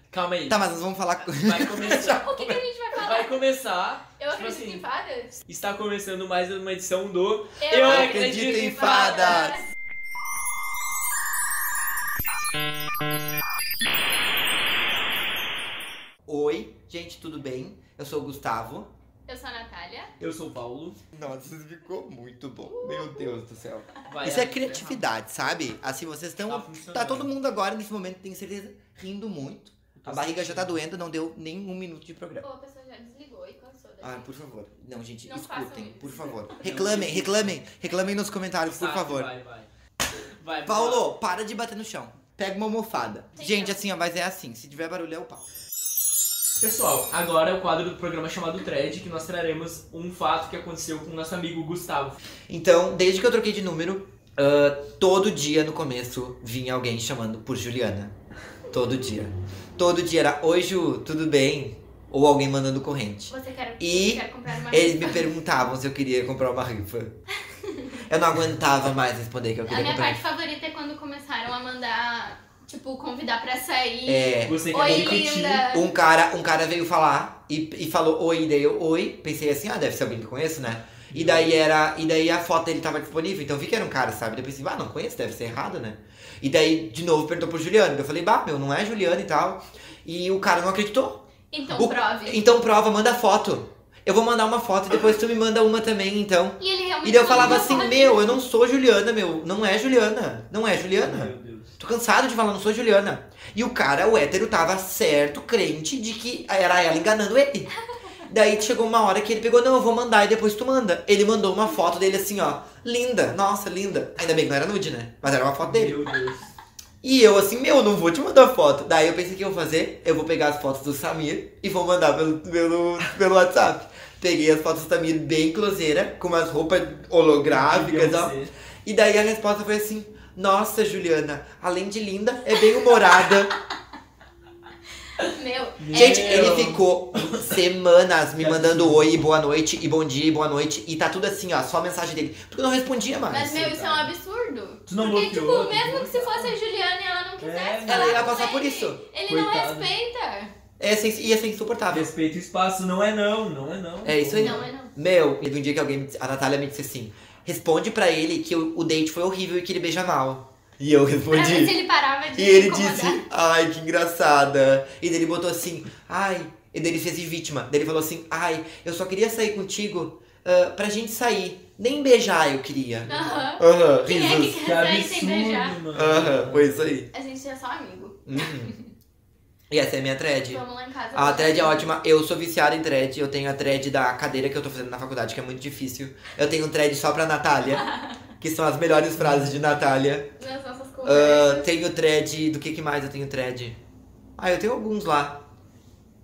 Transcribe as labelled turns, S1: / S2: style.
S1: Calma aí.
S2: Tá, mas nós vamos falar. co-
S1: Vai começar.
S3: O que, que a gente vai falar?
S1: Vai começar.
S3: Eu
S1: tipo
S3: acredito
S1: assim,
S3: em fadas?
S1: Está começando mais uma edição do.
S3: Eu
S2: acredito em fadas. Oi, gente, tudo bem? Eu sou o Gustavo.
S3: Eu sou a Natália.
S1: Eu sou o Paulo.
S2: Nossa, isso ficou muito bom. Meu Deus do céu.
S1: Vai,
S2: Isso é
S1: Arthur.
S2: criatividade, sabe? Assim, vocês
S1: Tá
S2: estão.
S1: funcionando.
S2: Tá todo mundo agora, nesse momento, tenho certeza, rindo muito.
S1: Eu tô
S2: A barriga já
S1: sentindo.
S2: tá doendo, não deu nem um minuto de programa.
S3: Ou a pessoa já desligou e cansou da
S2: Ah,
S3: gente.
S2: por favor. Não, gente,
S3: Não façam
S2: escutem,
S3: isso.
S2: por favor. Reclamem, reclamem, reclamem nos comentários, por
S1: Sabe,
S2: favor.
S1: Vai, vai. Vai,
S2: Paulo, para de bater no chão. Pega uma almofada.
S3: Sim,
S2: Gente,
S3: não.
S2: assim, ó, mas é assim. Se tiver barulho, é o pau.
S1: Pessoal, agora é o quadro do programa chamado Thread, que nós traremos um fato que aconteceu com o nosso amigo Gustavo.
S2: Então, desde que eu troquei de número, ah, todo dia no começo vinha alguém chamando por Juliana. Todo dia. Todo dia era, oi Ju, tudo bem? Ou alguém mandando corrente.
S3: Você quer,
S2: E
S3: quer comprar uma
S2: Eles
S3: rifa?
S2: me perguntavam se eu queria comprar uma rifa. Eu não aguentava mais responder que eu
S3: A
S2: queria
S3: minha
S2: comprar.
S3: parte favorita é quando começaram a mandar, tipo, convidar pra sair.
S2: É,
S1: Você quer
S3: Oi,
S1: bem curtir?
S3: linda.
S2: Um cara, um cara veio falar e, e falou oi, e daí eu oi. Pensei assim, ah, deve ser alguém que eu conheço, né? E daí era. E daí a foto dele tava disponível, então eu vi que era um cara, sabe? Daí eu pensei, ah, não conheço, deve ser errado, né? E daí, de novo, perguntou pro Juliano. Daí Eu falei, bah, meu, não é Juliano e tal. E o cara não acreditou.
S3: Então,
S2: O-
S3: prove.
S2: Então prova, manda foto. Eu vou mandar uma foto e depois tu me manda uma também, então.
S3: E ele realmente
S2: E daí eu
S3: não
S2: falava
S3: mandou
S2: assim,
S3: nada.
S2: meu, eu não sou Juliana, meu. Não é Juliana. Não é Juliana.
S1: Meu Deus.
S2: Tô cansado de falar, não sou Juliana. E o cara, o hétero, tava certo, crente de que era ela enganando ele. Daí chegou uma hora que ele pegou, não, eu vou mandar e depois tu manda. Ele mandou uma foto dele assim, ó, linda, nossa, linda. Ainda bem que não era nude, né? Mas era uma foto dele.
S1: Meu Deus.
S2: E eu assim, meu, não vou te mandar foto. Daí eu pensei o que eu vou fazer, eu vou pegar as fotos do Samir e vou mandar pelo, pelo, pelo WhatsApp. Peguei as fotos do Samir bem closeira, com umas roupas holográficas, ó.
S1: Beyoncé.
S2: E daí a resposta foi assim: Nossa, Juliana, além de linda, é bem humorada.
S3: Meu,
S2: Gente,
S1: Meu.
S2: ele ficou semanas me mandando oi, e boa noite, e bom dia, e boa noite. E tá tudo assim, ó, só a mensagem dele. Porque eu não respondia
S3: mas
S2: mais.
S3: meu, isso é um absurdo.
S1: Tu não
S3: Porque,
S1: bloqueou,
S3: tipo, mesmo que se fosse a Juliana e ela não quisesse
S1: É,
S2: Ela
S3: falar
S2: ia
S3: com
S2: passar por
S3: ele,
S2: isso.
S3: Ele
S1: Coitado.
S3: não respeita.
S2: É sens- ia ser insuportável.
S1: Respeita o espaço, não é não, não é não.
S2: É isso aí.
S3: Não, é não.
S2: Meu, teve um dia que alguém, me disse- a Natália me disse assim: Responde pra ele que o, o date foi horrível e que ele beija mal. E eu
S3: Pra ver
S2: respondi.
S3: se ele parava de
S2: E ele
S3: incomodar.
S2: disse, ai, que engraçada. E daí ele botou assim, ai. E daí ele fez de vítima. Daí ele falou assim, ai, eu só queria sair contigo ah, pra gente sair. Nem beijar eu queria.
S3: Aham.
S2: Aham,
S3: Quem é
S2: risos.
S3: que
S1: Que
S3: quer sair sem beijar?
S1: absurdo, mano.
S2: Aham, foi isso aí.
S3: A gente é só amigo. Tipo,
S2: Uhum. E essa é a minha thread.
S3: Vamos lá em casa.
S2: A thread é ótima. Eu sou viciado em thread. Eu tenho a thread da cadeira que eu tô fazendo na faculdade, que é muito difícil. Eu tenho um thread só pra Natália, que são as melhores frases de Natália.
S3: Nas nossas
S2: Ah,
S3: conversas.
S2: tenho thread. Do que, que mais eu tenho thread? Ah, eu tenho alguns lá.